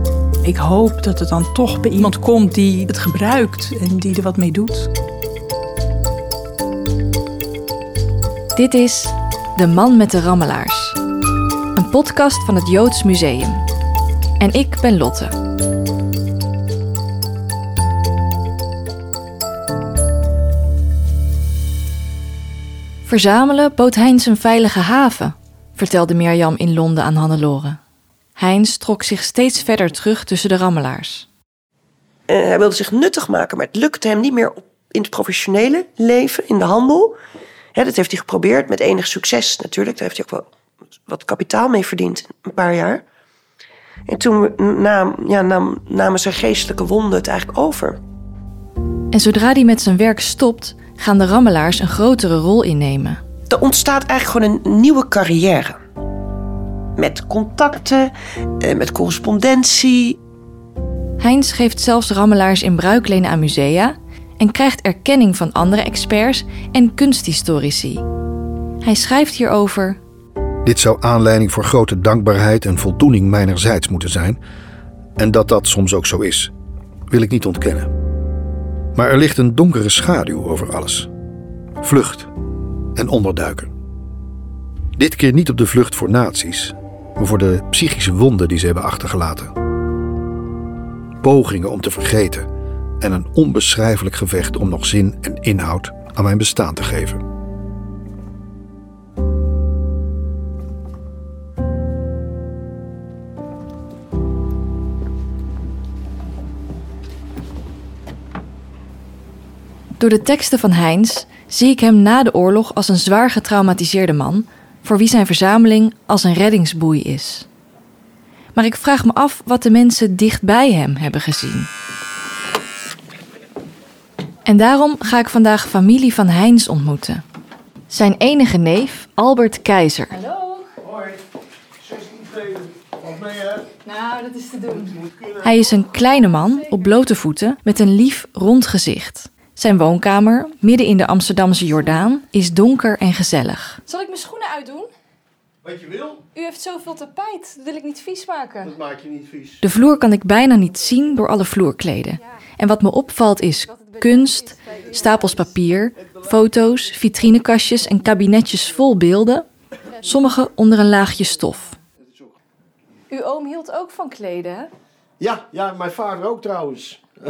Ik hoop dat het dan toch bij iemand komt die het gebruikt en die er wat mee doet. Dit is De Man met de Rammelaars. Een podcast van het Joods Museum. En ik ben Lotte. Verzamelen bood Heinz een veilige haven, vertelde Mirjam in Londen aan Hannelore. Heinz trok zich steeds verder terug tussen de rammelaars. Uh, hij wilde zich nuttig maken, maar het lukte hem niet meer in het professionele leven, in de handel. dat heeft hij geprobeerd met enig succes natuurlijk. Daar heeft hij ook wel wat kapitaal mee verdiend, een paar jaar. En toen nam, ja, nam, namen zijn geestelijke wonden het eigenlijk over. En zodra hij met zijn werk stopt, gaan de rammelaars een grotere rol innemen. Er ontstaat eigenlijk gewoon een nieuwe carrière. Met contacten, eh, met correspondentie. Heinz geeft zelfs rammelaars in bruikleen aan musea en krijgt erkenning van andere experts en kunsthistorici. Hij schrijft hierover. Dit zou aanleiding voor grote dankbaarheid en voldoening mijnerzijds moeten zijn. En dat dat soms ook zo is, wil ik niet ontkennen. Maar er ligt een donkere schaduw over alles. Vlucht en onderduiken. Dit keer niet op de vlucht voor nazi's, maar voor de psychische wonden die ze hebben achtergelaten. Pogingen om te vergeten en een onbeschrijfelijk gevecht om nog zin en inhoud aan mijn bestaan te geven. Door de teksten van Heinz zie ik hem na de oorlog als een zwaar getraumatiseerde man, voor wie zijn verzameling als een reddingsboei is. Maar ik vraag me af wat de mensen dicht bij hem hebben gezien. En daarom ga ik vandaag familie van Heinz ontmoeten. Zijn enige neef, Albert Keizer. Hallo. Hoi. 16 Wat ben je? Nou, dat is te doen. Hij is een kleine man op blote voeten met een lief rond gezicht. Zijn woonkamer, midden in de Amsterdamse Jordaan, is donker en gezellig. Zal ik mijn schoenen uitdoen? Wat je wil, U heeft zoveel tapijt, dat wil ik niet vies maken. dat maak je niet vies. De vloer kan ik bijna niet zien door alle vloerkleden. En wat me opvalt is kunst, stapels papier, foto's, vitrinekastjes en kabinetjes vol beelden, sommige onder een laagje stof. Uw oom hield ook van kleden, hè? Ja, ja, mijn vader ook trouwens.